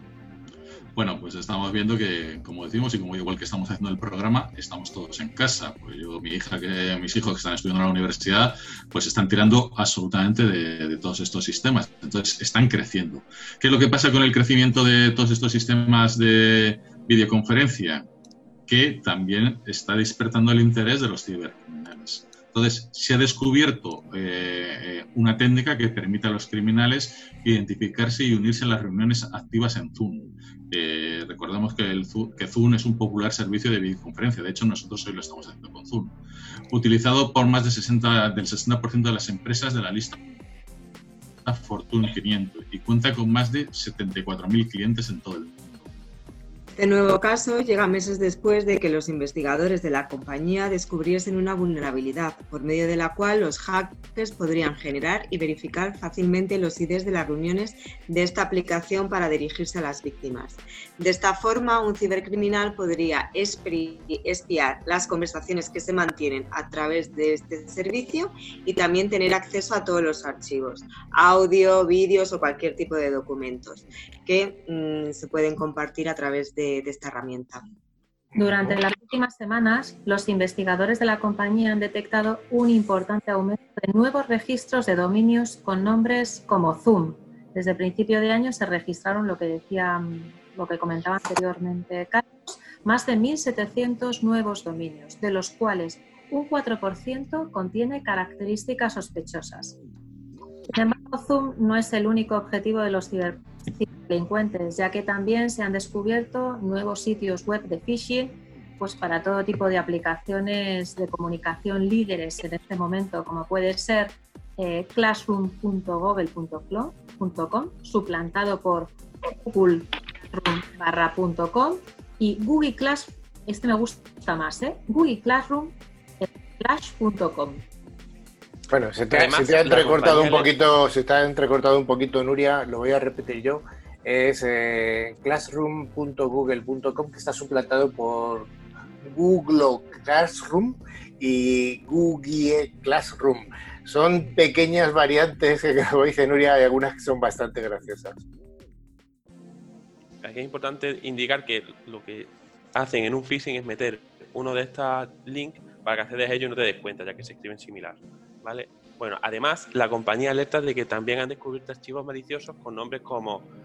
Bueno, pues estamos viendo que, como decimos, y como igual que estamos haciendo el programa, estamos todos en casa. Pues yo, mi hija, mis hijos que están estudiando en la universidad, pues están tirando absolutamente de, todos estos sistemas. Entonces, están creciendo. ¿Qué es lo que pasa con el crecimiento de todos estos sistemas de videoconferencia? Que también está despertando el interés de los cibercriminales. Entonces, se ha descubierto eh, una técnica que permite a los criminales identificarse y unirse a las reuniones activas en Zoom. Eh, recordemos que, el que Zoom es un popular servicio de videoconferencia. De hecho, nosotros hoy lo estamos haciendo con Zoom. Utilizado por más de 60, del 60% de las empresas de la lista Fortune 500 y cuenta con más de 74.000 clientes en todo el mundo. Este nuevo caso llega meses después de que los investigadores de la compañía descubriesen una vulnerabilidad, por medio de la cual los hackers podrían generar y verificar fácilmente los IDs de las reuniones de esta aplicación para dirigirse a las víctimas. De esta forma, un cibercriminal podría espiar las conversaciones que se mantienen a través de este servicio y también tener acceso a todos los archivos, audio, vídeos o cualquier tipo de documentos que mm, se pueden compartir a través de de, esta herramienta. Durante las últimas semanas, los investigadores de la compañía han detectado un importante aumento de nuevos registros de dominios con nombres como Zoom. Desde el principio de año se registraron lo que decía, lo que comentaba anteriormente Carlos, más de 1.700 nuevos dominios, de los cuales un 4% contiene características sospechosas. Sin embargo, Zoom no es el único objetivo de los ciberdelincuentes, ya que también se han descubierto nuevos sitios web de phishing pues para todo tipo de aplicaciones de comunicación líderes en este momento, como puede ser eh, classroom.google.com, suplantado por google.com y Google Class, este me gusta más, ¿eh? Google Classroom, bueno, se te, ha entrecortado un poquito, se está entrecortado un poquito, Nuria, lo voy a repetir yo. Es eh, classroom.google.com que está suplantado por Google Classroom y Google Classroom. Son pequeñas variantes que, como dice Nuria, hay algunas que son bastante graciosas. Aquí es importante indicar que lo que hacen en un phishing es meter uno de estos links para que accedes a ellos y no te des cuenta, ya que se escriben similar. ¿vale? Bueno, además, la compañía alerta de que también han descubierto archivos maliciosos con nombres como